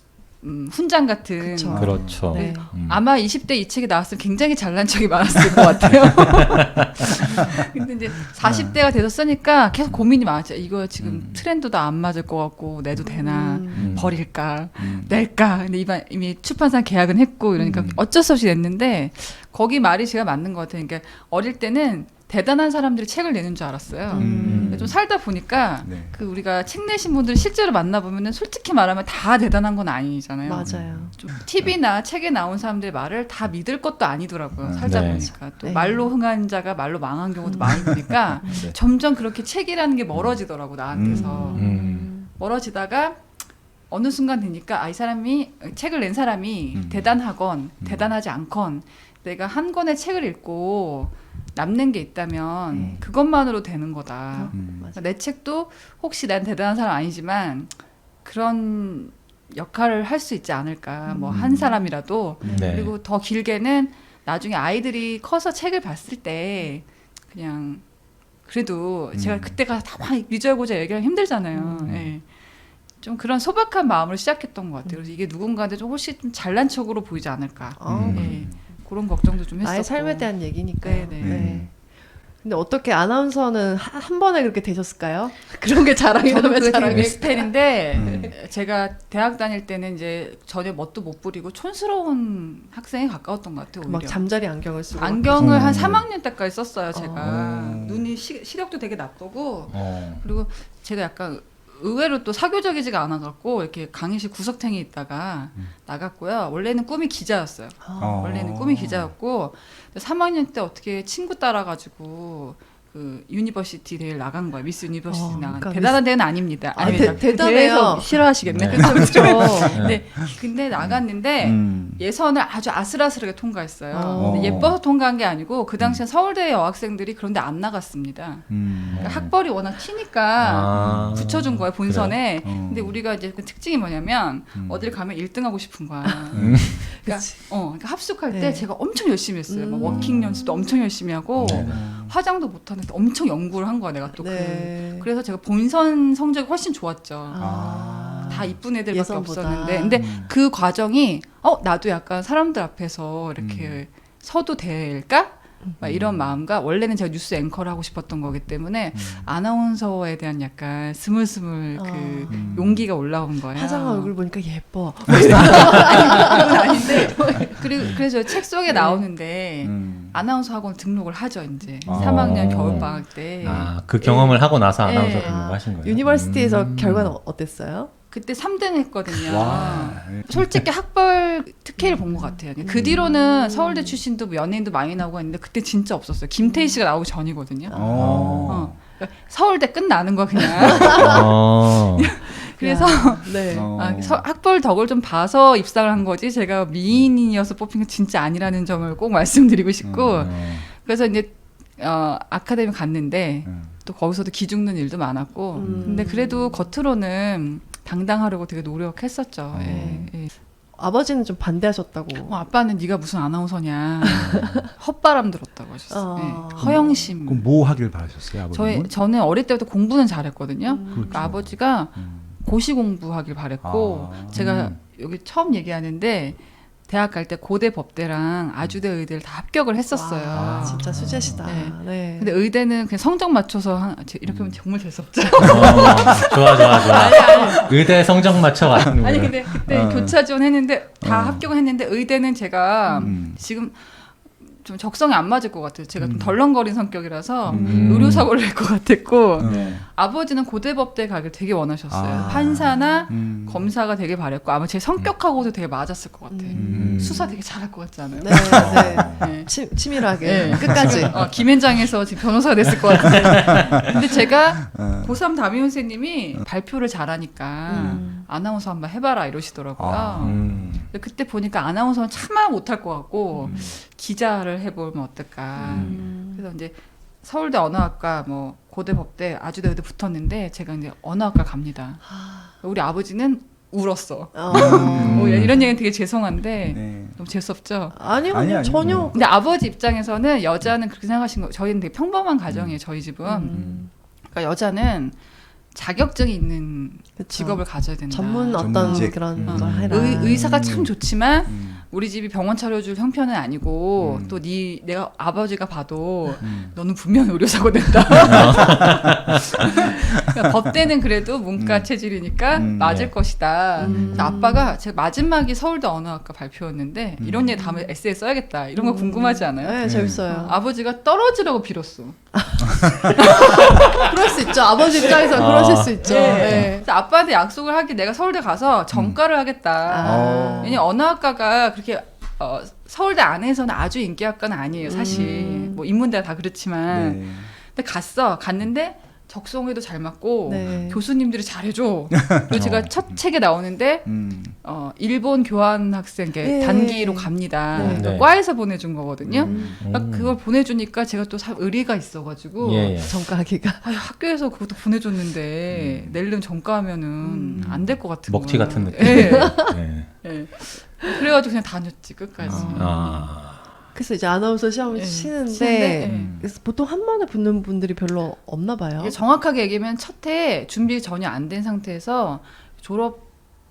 음, 훈장 같은 그쵸. 그렇죠. 네. 음. 아마 20대 이 책이 나왔으면 굉장히 잘난 척이 많았을 것 같아요. 근데 이제 40대가 돼서 쓰니까 계속 고민이 많았죠. 이거 지금 음. 트렌드도 안 맞을 것 같고 내도 되나 음. 음. 버릴까 음. 낼까. 근데 이미, 이미 출판사 계약은 했고 이러니까 음. 어쩔 수 없이 냈는데 거기 말이 제가 맞는 것 같아요. 그러니까 어릴 때는 대단한 사람들이 책을 내는 줄 알았어요. 음. 좀 살다 보니까 네. 그 우리가 책 내신 분들 실제로 만나 보면은 솔직히 말하면 다 대단한 건 아니잖아요. 맞아요. 좀 TV나 책에 나온 사람들 말을 다 믿을 것도 아니더라고요. 음. 살다 네. 보니까 또 네. 말로 흥한 자가 말로 망한 경우도 음. 많이 보니까 네. 점점 그렇게 책이라는 게 멀어지더라고 나한테서 음. 멀어지다가 어느 순간 되니까 아 이 사람이 책을 낸 사람이 음. 대단하건 음. 대단하지 않건 내가 한 권의 책을 읽고 남는 게 있다면 음. 그것만으로 되는 거다. 음. 맞아. 내 책도 혹시 난 대단한 사람 아니지만 그런 역할을 할 수 있지 않을까. 뭐한 음. 사람이라도 네. 그리고 더 길게는 나중에 아이들이 커서 책을 봤을 때 그냥 그래도 음. 제가 그때가 다막 위저고자 얘기하기 힘들잖아요. 음. 예. 좀 그런 소박한 마음으로 시작했던 것 같아요. 그래서 이게 누군가한테 좀 훨씬 좀 잘난 척으로 보이지 않을까. 어, 음. 예. 그런 걱정도 좀 했었고. 나의 삶에 대한 얘기니까. 네, 네. 근데 어떻게 아나운서는 한, 한 번에 그렇게 되셨을까요? 그런 게 자랑이라면 자랑이 미스테리인데 음. 제가 대학 다닐 때는 이제 전혀 멋도 못 부리고 촌스러운 학생에 가까웠던 것 같아요. 막 오히려. 잠자리 안경을 쓰고 안경을 한 음. 3학년 때까지 썼어요. 제가 어. 눈이 시, 시력도 되게 나쁘고 어. 그리고 제가 약간 의외로 또 사교적이지가 않아갖고 이렇게 강의실 구석탱이 있다가 음. 나갔고요. 원래는 꿈이 기자였어요. 아, 어. 원래는 꿈이 기자였고 3학년 때 어떻게 친구 따라가지고 그 유니버시티 대회 나간 거예요. 미스 유니버시티 어, 나간 그러니까 대단한 데는 아닙니다. 아, 아닙니다. 대- 대단해요. 싫어하시겠네. 네. 그렇죠. 네. 근데 나갔는데 음. 예선을 아주 아슬아슬하게 통과했어요. 어. 예뻐서 통과한 게 아니고 그 당시에 서울대 여학생들이 그런데 안 나갔습니다. 음. 그러니까 학벌이 워낙 튀니까 아. 붙여준 거예요 본선에. 그래요? 어. 근데 우리가 이제 그 특징이 뭐냐면 음. 어딜 가면 1등 하고 싶은 거야. 음. 그러니까. 어, 그러니까 합숙할 때 네. 제가 엄청 열심히 했어요. 막 음. 워킹 연습도 엄청 열심히 하고 네. 화장도 못하는데 엄청 연구를 한 거야 내가 또 네. 그. 그래서 제가 본선 성적이 훨씬 좋았죠. 아. 다 이쁜 애들밖에 예선보다. 없었는데 근데 음. 그 과정이 어 나도 약간 사람들 앞에서 이렇게 서도 될까? 막 이런 마음과 원래는 제가 뉴스 앵커를 하고 싶었던 거기 때문에 음. 아나운서에 대한 약간 스물스물 그 음. 용기가 올라온 거예요. 화장한 얼굴 보니까 예뻐. 그건 아닌데 그리고 그래서 책 속에 네. 나오는데 음. 아나운서 학원 등록을 하죠 이제 아. 3학년 겨울 방학 때 아, 그 경험을 하고 나서 네. 아나운서 네. 등록하신 거예요. 유니버시티에서 음. 결과는 어땠어요? 그때 3등 했거든요. 와. 솔직히 학벌 특혜를 본 것 같아요. 그 음. 뒤로는 서울대 출신도 뭐 연예인도 많이 나오고 했는데 그때 진짜 없었어요. 김태희 씨가 나오기 전이거든요. 어. 어. 그러니까 서울대 끝나는 거 그냥. 어. 그래서 야, 네. 어. 아, 서- 학벌 덕을 좀 봐서 입상을 한 거지 제가 미인이어서 뽑힌 건 진짜 아니라는 점을 꼭 말씀드리고 싶고 음. 그래서 이제 어, 아카데미 갔는데 음. 또 거기서도 기죽는 일도 많았고 음. 근데 그래도 겉으로는 당당하려고 되게 노력했었죠. 예, 예. 아버지는 좀 반대하셨다고. 어, 아빠는 네가 무슨 아나운서냐 헛바람 들었다고 하셨어요. 어. 예, 허영심. 그럼 뭐 하길 바라셨어요, 저희 아버님은? 저는 어릴 때부터 공부는 잘했거든요. 음. 그러니까 아버지가 음. 고시 공부하길 바랬고 아. 제가 음. 여기 처음 얘기하는데 대학 갈 때 고대 법대랑 아주대 의대를 다 합격을 했었어요. 와, 진짜 수제시다. 네. 네. 근데 의대는 그냥 성적 맞춰서 한, 제- 이렇게 하면 음. 정말 재수없죠. 어, 좋아, 좋아, 좋아. 의대 성적 맞춰 가는 아니 거예요. 근데 그때 어. 교차 지원했는데 다 어. 합격을 했는데 의대는 제가 음. 지금 좀 적성에 안 맞을 것 같아요. 제가 좀 음. 덜렁거린 성격이라서 음. 의료 사고를 낼 것 같았고 네. 아버지는 고대법대 가길 되게 원하셨어요. 아. 판사나 음. 검사가 되게 바랬고 아마 제 성격하고도 되게 맞았을 것 같아. 음. 수사 되게 잘할 것 같지 않아요? 네, 네. 네. 치, 치밀하게 네. 끝까지. 어, 김현장에서 지금 변호사가 됐을 것 같은데. 근데 제가 어. 고3 담임 선생님이 발표를 잘하니까 음. 아나운서 한번 해봐라 이러시더라고요. 아. 음. 근데 그때 보니까 아나운서는 차마 못할 것 같고 음. 기자를 해보면 어떨까. 음. 그래서 이제 서울대 언어학과 뭐 고대 법대 아주대도 붙었는데 제가 이제 언어학과 갑니다. 우리 아버지는 울었어. 어. 음. 어, 이런 얘기는 되게 죄송한데 네. 너무 재수없죠. 아니요, 아니, 아니요, 아니. 전혀. 근데 아버지 입장에서는 여자는 그렇게 생각하신 거. 저희는 되게 평범한 가정이에요. 저희 집은. 음. 그러니까 여자는 자격증이 있는 그쵸. 직업을 가져야 된다. 전문 어떤 전문직. 그런 음. 걸 해라. 의, 의사가 참 음. 좋지만 음. 우리 집이 병원 차려줄 형편은 아니고 음. 또네 내가 아버지가 봐도 음. 너는 분명히 의료사고 된다. 그러니까 법대는 그래도 문과 음. 체질이니까 음, 맞을 네. 것이다. 음. 그래서 아빠가 제 마지막이 서울대 언어학과 발표였는데 음. 이런 얘기 다음에 에세이 써야겠다. 이런 거 음. 궁금하지 않아요? 네, 네. 재밌어요. 아버지가 떨어지라고 빌었어. 그럴 수 있죠. 아버지 입장에서 아. 그러실 수 있죠. 네. 네. 그래서 아빠한테 약속을 하기 내가 서울대 가서 정가를 하겠다. 아. 왜냐 언어학과가 그렇게 어, 서울대 안에서는 아주 인기학과는 아니에요 사실 음. 뭐 인문대가 다 그렇지만 네. 근데 갔어 갔는데 적성에도 잘 맞고 네. 교수님들이 잘해줘 그리고 제가 첫 책에 나오는데 음. 어, 일본 교환 학생 예. 단기로 갑니다 네. 그러니까 네. 과에서 보내준 거거든요 음. 그러니까 그걸 보내주니까 제가 또 사- 의리가 있어가지고 예, 예. 정가기가. 아, 학교에서 그것도 보내줬는데 내일은 전과하면은 음. 안될 것 같은 먹튀 거야. 같은 느낌. 예. 네. 예. 그래가지고 그냥 다녔지 끝까지. 아. 아. 그래서 이제 아나운서 시험을 예. 치는데, 치는데, 예. 음. 그래서 보통 한 번에 붙는 분들이 별로 없나 봐요. 이게 정확하게 얘기하면 첫 해 준비 전혀 안 된 상태에서 졸업